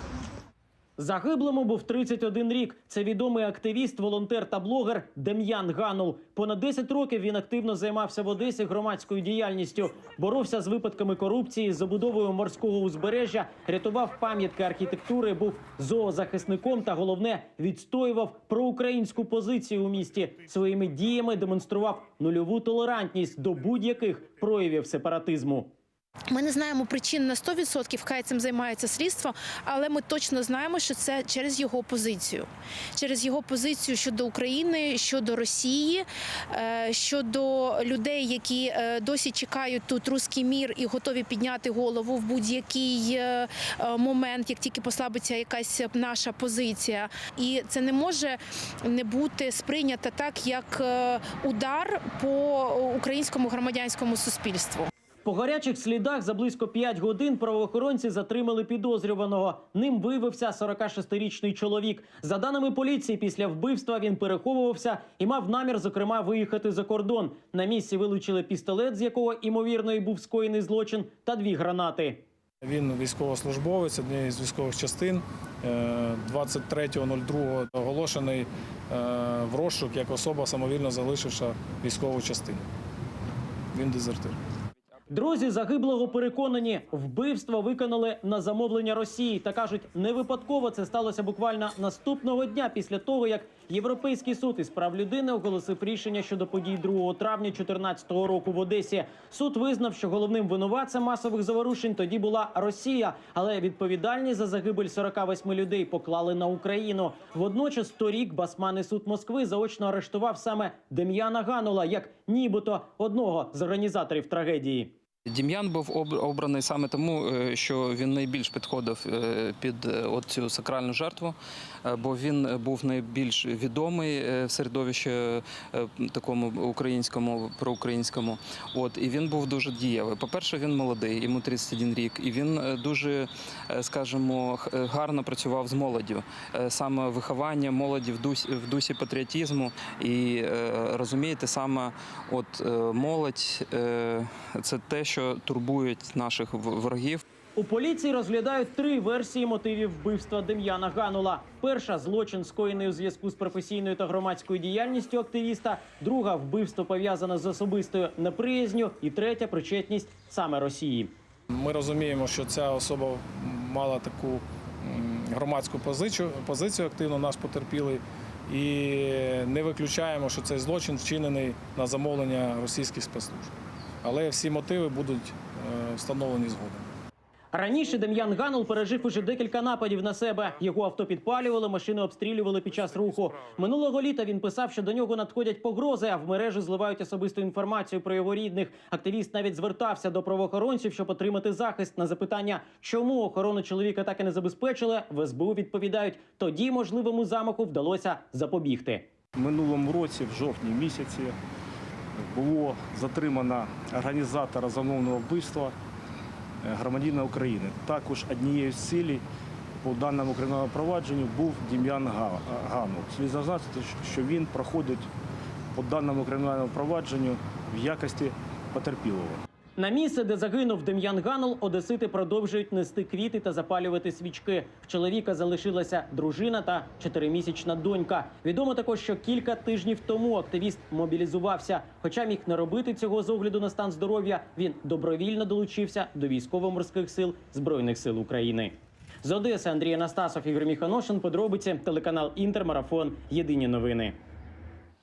Загиблому був 31 рік. Це відомий активіст, волонтер та блогер Дем'ян Ганул. Понад 10 років він активно займався в Одесі громадською діяльністю, боровся з випадками корупції, забудовою морського узбережжя, рятував пам'ятки архітектури, був зоозахисником та головне відстоював проукраїнську позицію у місті. Своїми діями демонстрував нульову толерантність до будь-яких проявів сепаратизму. Ми не знаємо причин на 100%, хай цим займається слідство, але ми точно знаємо, що це через його позицію, через його позицію щодо України, щодо Росії, е, щодо людей, які е, досі чекають тут руський мір і готові підняти голову в будь-який е, момент, як тільки послабиться якась наша позиція. І це не може не бути сприйнято так, як удар по українському громадянському суспільству. По гарячих слідах за близько 5 годин правоохоронці затримали підозрюваного. Ним виявився 46-річний чоловік. За даними поліції, після вбивства він переховувався і мав намір, зокрема, виїхати за кордон. На місці вилучили пістолет, з якого ймовірно і був скоєний злочин, та дві гранати. Він військовослужбовець однієї з військових частин. Е, 23.02 оголошений е, в розшук як особа самовільно залишивша військову частину. Він дезертир. Друзі загиблого переконані, вбивство виконали на замовлення Росії та кажуть, не випадково це сталося буквально наступного дня після того, як Європейський суд із прав людини оголосив рішення щодо подій 2 травня 2014 року в Одесі. Суд визнав, що головним винуватцем масових заворушень тоді була Росія, але відповідальність за загибель 48 людей поклали на Україну. Водночас торік Басманний суд Москви заочно арештував саме Дем'яна Ганула як нібито одного з організаторів трагедії. Дім'ян був обраний саме тому, е, що він найбільш підходив е, під е, цю сакральну жертву, бо він був найбільш відомий в середовищі такому українському, проукраїнському. От і він був дуже дієвий. По-перше, він молодий, йому 31 рік, і він дуже, скажімо, гарно працював з молоддю. Саме виховання молоді в дусі, в дусі патріотизму. І розумієте, саме от молодь це те, що турбують наших ворогів. У поліції розглядають три версії мотивів вбивства Дем'яна Ганула. Перша злочин скоєний у зв'язку з професійною та громадською діяльністю активіста. Друга вбивство пов'язане з особистою неприязню. І третя причетність саме Росії. Ми розуміємо, що ця особа мала таку громадську позицію, позицію активно наш потерпілий. І не виключаємо, що цей злочин вчинений на замовлення російських спецслужб. Але всі мотиви будуть е, встановлені згодом. Раніше Дем'ян Ганул пережив уже декілька нападів на себе. Його авто підпалювали, машини обстрілювали під час руху. Минулого літа він писав, що до нього надходять погрози, а в мережі зливають особисту інформацію про його рідних. Активіст навіть звертався до правоохоронців, щоб отримати захист на запитання, чому охорону чоловіка так і не забезпечили. В СБУ відповідають, тоді можливому замаху вдалося запобігти. Минулому році, в жовтні місяці, було затримано організатора замовного вбивства е, громадянина України. Також однією з цілей по даному кримінальному провадженню був Дім'ян Га- Ганов. Слід зазначити, що він проходить по даному кримінальному провадженню в якості потерпілого. На місце, де загинув Дем'ян Ганул, одесити продовжують нести квіти та запалювати свічки. В чоловіка залишилася дружина та чотиримісячна донька. Відомо також, що кілька тижнів тому активіст мобілізувався. Хоча міг не робити цього з огляду на стан здоров'я, він добровільно долучився до військово-морських сил збройних сил України. З Одеси Андрій Анастасов, Ігор Міханошин. Подробиці телеканал Інтермарафон. Єдині новини.